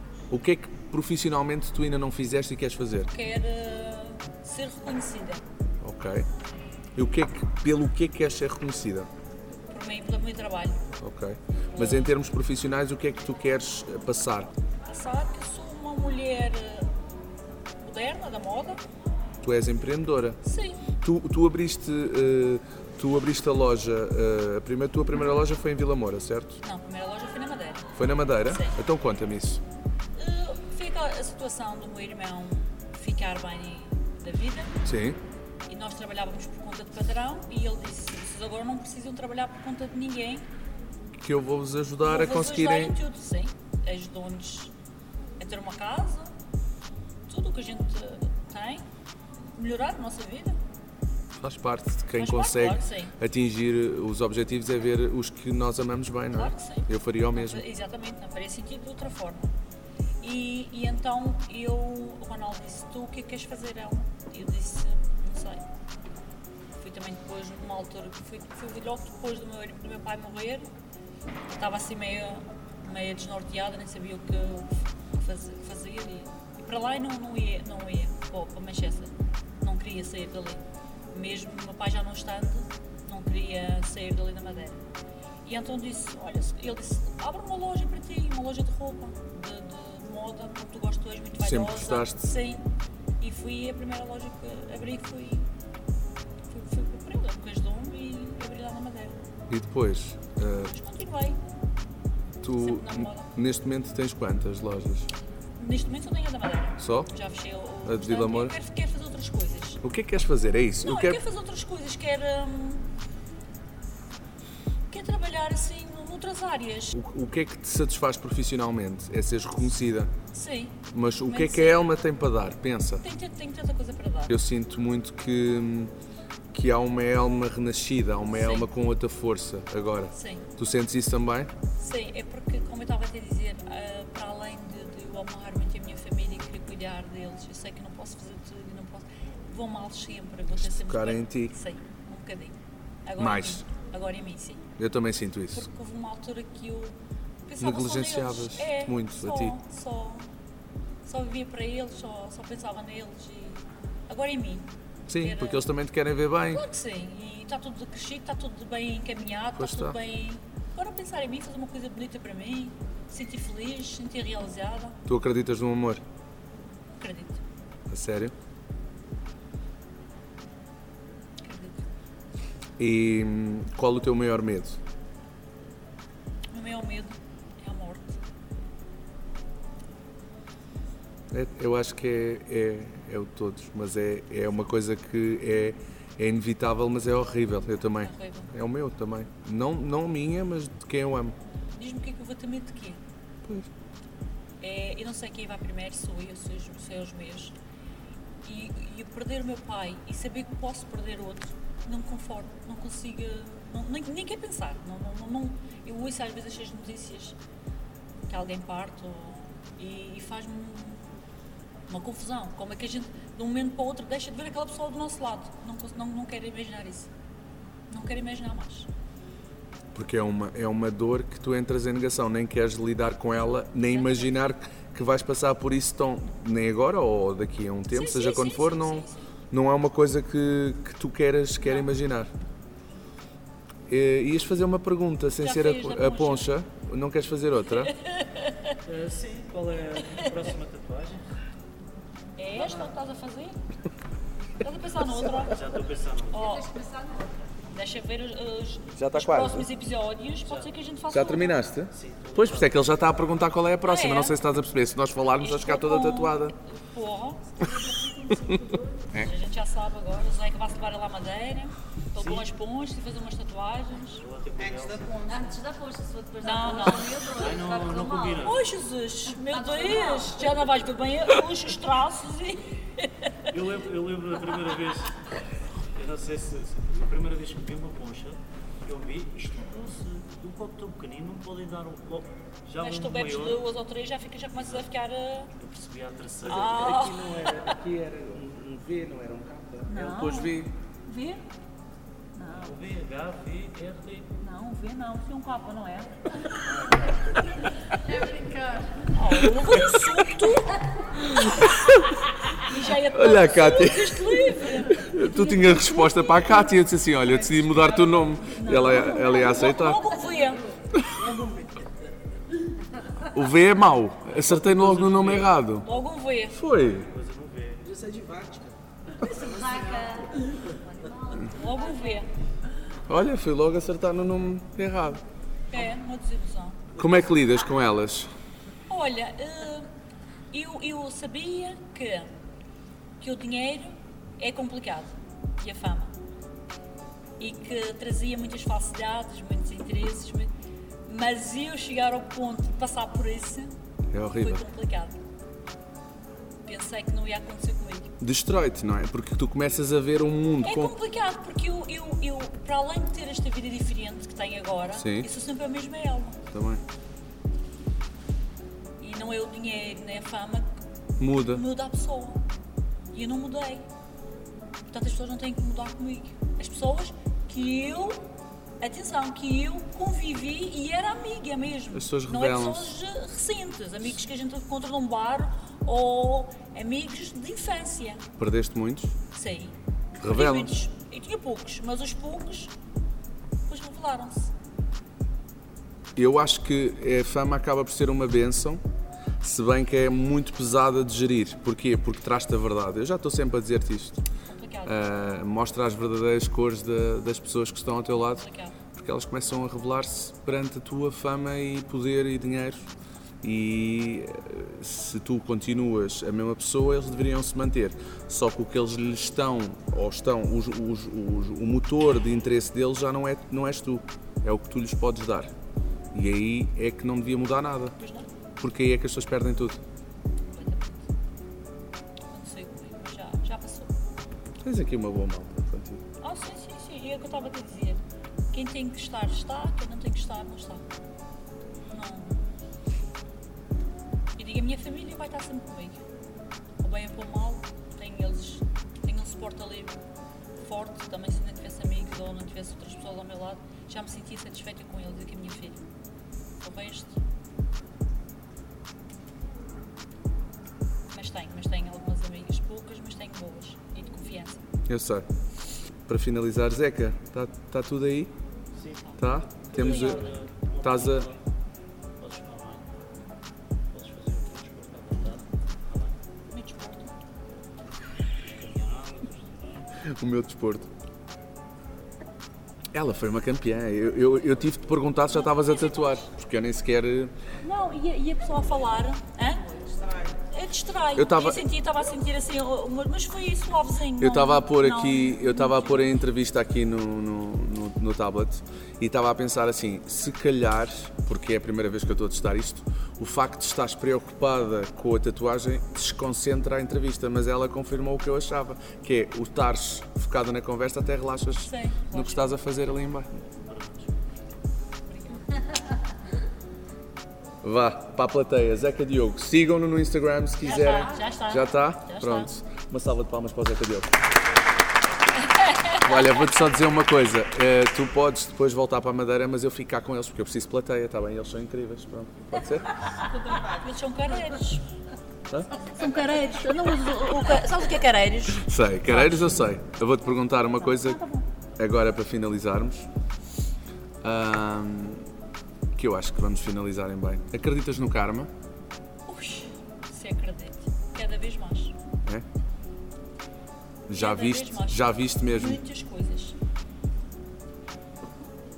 O que é que profissionalmente tu ainda não fizeste e queres fazer? Quero eh, é ser reconhecida Ok. E o que é que, pelo que é que queres ser reconhecida? por mim, pelo meu trabalho. Ok. Mas em termos profissionais, o que é que tu queres eh, passar? Passar que sou uma uma mulher eh, moderna, da moda. Tu és empreendedora. Sim. Tu, tu abriste. eh, tu abriste a loja. eh, a, primeira, tua primeira loja foi em Vila Moura, certo? Não, a primeira loja foi na Madeira. Foi na Madeira? Sim. Então conta-me isso. Eh, Fica a situação do meu irmão ficar bem da vida Sim. e nós trabalhávamos por conta de padrão e ele disse, vocês agora não precisam trabalhar por conta de ninguém. Que eu vou-vos ajudar a Vou-vos ajudar conseguirem. em tudo, sim. Ajudou-nos a É ter uma casa, tudo o que a gente eh, tem, melhorar a nossa vida. Faz parte de quem Faz parte, consegue claro que sim. atingir os objetivos é ver os que nós amamos bem, não é? Claro que sim. Eu faria o mesmo. Exatamente, não faria sentido de outra forma. E, e então eu, o Ronaldo disse, tu o que é que queres fazer, Elma? Eu disse, não sei. Fui também depois, numa altura, que fui, fui logo depois do meu, do meu pai morrer, eu estava assim meio, meio desnorteada, nem sabia o que faz- fazer. E, e para lá eu não, não ia, não ia pô, para Manchester, não queria sair dali. Mesmo o meu pai já não estando, não queria sair dali da Madeira. E então disse, olha, ele disse, abre uma loja para ti, uma loja de roupa, de, de moda, porque tu gostas, tu és muito Sempre vaidosa. gostaste. Sim. E fui a primeira loja que abri, fui, fui, fui para Pereira, porque ajudou-me um e abri lá na Madeira. E depois, eh, Mas continuei. tu Sempre na moda. neste momento tens quantas lojas? Neste momento eu tenho a da Madeira. Só? Já fechei o. o A de Vila restaurante. Moura? Eu Quero, quero fazer outras coisas. O que é que queres fazer? É isso? Não, eu quero. fazer outras coisas. Quero. hum, quero trabalhar assim noutras áreas. O, o que é que te satisfaz profissionalmente? É seres reconhecida. Sim. Mas o Mas que é que a sim. Elma tem para dar? Pensa. Tenho, tanto- tenho tanta coisa para dar. Eu sinto muito que, que há uma Elma renascida, há uma Sim. Elma com outra força agora. Sim. Tu sentes isso também? Sim, é porque, como eu estava a te dizer, ah, para além de, de eu amar muito a minha família e querer cuidar deles, eu sei que não posso fazer tudo e não posso. Vou mal sempre, vou ter sempre. Focar em ti. Sim, um bocadinho. Agora Mais. Em mim. Agora em mim, sim. Eu também sinto isso. Porque houve uma altura que eu pensava só Negligenciavas neles. É, muito a só, ti. Só, só vivia para eles, só, só pensava neles. E... Agora em mim. Sim, Era- porque eles também te querem ver bem. Claro que sim. E está tudo crescido, está tudo bem encaminhado, Pois está está. tudo bem. Agora pensar em mim, fazer uma coisa bonita para mim, sentir feliz, sentir realizada. Tu acreditas no amor? Acredito, A sério? acredito. E hum, qual o teu maior medo? O meu medo é a morte. É- eu acho que é, é, é o de todos, mas é, é uma coisa que é, é inevitável, mas é horrível. Eu também. É horrível. É o meu também. Não, não minha, mas de quem eu amo. Diz-me o que é que eu vou ter medo de quê? Pois. É, eu não sei quem vai primeiro, sou eu, sou os, sou os meus. E, e eu perder o meu pai e saber que posso perder outro, não me conformo, não consigo, não- nem, nem quero pensar. Não, não, não, não- eu ouço às vezes estas notícias que alguém parte ou- e, e faz-me uma confusão. Como é que a gente, de um momento para o outro, deixa de ver aquela pessoa do nosso lado? Não, cons- não, não quero imaginar isso. Não quero imaginar mais. Porque é uma, é uma dor que tu entras em negação, nem queres lidar com ela, nem imaginar que vais passar por isso tão. nem agora ou daqui a um tempo, Sim, seja sim, quando sim, for, sim, não, sim, sim. não é uma coisa que, que tu queres quer imaginar. Eh, ias fazer uma pergunta sem Já ser a, fiz po- da a poncha. não queres fazer outra? Ah, sim, qual é a próxima tatuagem? É esta que estás a fazer? Estás a pensar noutra? Já estou a pensar num. Oh, deixa ver os, os- Já tá os quase. próximos episódios, pode ser que a gente faça um. Já outra. terminaste? Pois, por isso é que ele já está a perguntar qual é a próxima, Ah, é? não sei se estás a perceber. Se nós falarmos, vais ficar toda Com- tatuada. É. Porra. A gente já sabe agora, o Zeca vai se levar lá à Madeira, estou com as pontes e fazer umas tatuagens. Antes da posta, se for depois da Não, não. posta, meu Deus, Ai, vai não, correr não mal. combina. Oh Jesus, meu Deus, já não vais ver bem os, os traços e... Eu lembro, eu lembro da primeira vez, eu não sei se, se- a primeira vez que vi uma poncha, eu vi, isto não se, de um copo tão pequenino não podem dar um copo, já Mas tu um bebes maior, eu duas ou três, já, fica, já começas a ficar... eh, percebi à terceira. Ah, Não era, aqui era um, um V, não era um K. não. Depois vi. Vê? V, H, V, R, D. Não, vê não, foi um copo, não é? É brincar. Houve um surto. E já ia tomar Olha a um Cátia. surto, este livro. Tu tinhas resposta para a Cátia, eu disse assim: olha, eu decidi mudar-te o Tá. um nome. Ela, ela ia aceitar. Logo via. O V é mau. Acertei logo no nome errado. Logo um V. Foi. Podia ser de Vática. Vaca. Logo um V. Olha, fui logo acertar no nome errado. É, uma desilusão. Como é que lidas com elas? Olha, eh, eu, eu sabia que, que o dinheiro é complicado e a fama. E que trazia muitas falsidades, muitos interesses, mu- mas eu chegar ao ponto de passar por isso É foi horrível. complicado. Pensei que não ia acontecer comigo. Destrói-te, não é? Porque tu começas a ver um mundo É com. complicado porque eu, eu, eu, para além de ter esta vida diferente que tenho agora, Sim. eu sou sempre a mesma Elma. Também. E não é o dinheiro nem a fama Muda. que muda a pessoa. E eu não mudei. Portanto, as pessoas não têm que mudar comigo. As pessoas que eu, atenção, que eu convivi e era amiga mesmo. As pessoas não é revelam-se. pessoas eh, recentes, amigos que a gente encontra num bar ou amigos de infância. Perdeste muitos. Sim. Revelam. Límites. Eu tinha poucos, mas os poucos depois revelaram-se. Eu acho que a fama acaba por ser uma benção, se bem que é muito pesada de gerir. Porquê? Porque traz-te a verdade. Eu já estou sempre a dizer-te isto. Complicado. Ah, mostra as verdadeiras cores da- das pessoas que estão ao teu lado, Complicado. porque elas começam a revelar-se perante a tua fama e poder e dinheiro. E eh, se tu continuas a mesma pessoa, eles deveriam se manter. Só que o que eles lhes estão, ou estão, os- os- os- o motor de interesse deles já não, é, não és tu, é o que tu lhes podes dar. E aí é que não devia mudar nada, Pois não, porque aí é que as pessoas perdem tudo. completamente. Aconteceu comigo, mas já, já passou. Tens aqui uma boa malta contigo. Ah, sim, sim, sim. E é o que eu estava a te dizer. Quem tem que estar, está. Quem não tem que estar, não está. Não. E digo, a minha família vai estar sempre comigo. Ou bem ou para mal, tenho eles, tenho um suporte ali forte. Também se não tivesse amigos ou não tivesse outras pessoas ao meu lado, já me sentia satisfeita com eles e com a minha filha. Então, O resto. Mas tenho, mas tenho algumas amigas poucas, mas tenho boas e de confiança. Eu sei. Para finalizar, Zeca, está tá tudo aí? Sim. Tá? Temos. a- Estás a. Podes ficar bem. Podes fazer o teu desporto à vontade. Muito desporto. o meu desporto. Ela foi uma campeã. Eu, eu, eu tive de perguntar se já estavas a tatuar, porque eu nem sequer. eh, Não, e a, e a pessoa a falar, hã? Eu distrai. Eu tava- Eu senti, estava a sentir assim, o- o- mas foi isso, lovezinho. Eu não- estava a pôr não- aqui, eu estava a pôr a entrevista aqui no, no, no- no tablet e estava a pensar assim, se calhar, porque é a primeira vez que eu estou a testar isto, o facto de estás preocupada com a tatuagem desconcentra a entrevista, mas ela confirmou o que eu achava, que é o estares focado na conversa até relaxas no Sim, claro. que estás a fazer ali embaixo. Vá, para a plateia, Zeca Diogo. Sigam-no no Instagram se quiserem. está, já está. Já está? Já está. Pronto. Uma salva de palmas para o Zeca Diogo. Olha, vou-te só dizer uma coisa. Eh, tu podes depois voltar para a Madeira, mas eu ficar com eles, porque eu preciso de plateia, está bem? Eles são incríveis. Pronto, pode ser? Eles são careiros. São careiros. Eu não uso o, o, ca- sabes o que é careiros? Sei, careiros eu sei. Eu vou-te perguntar uma coisa Tá agora para finalizarmos. Ahm, que eu acho que vamos finalizarem bem. Acreditas no karma? Ux, se acredito. Cada vez mais. É? Já Cada vez viste? mais. Já viste mesmo? Muitas coisas.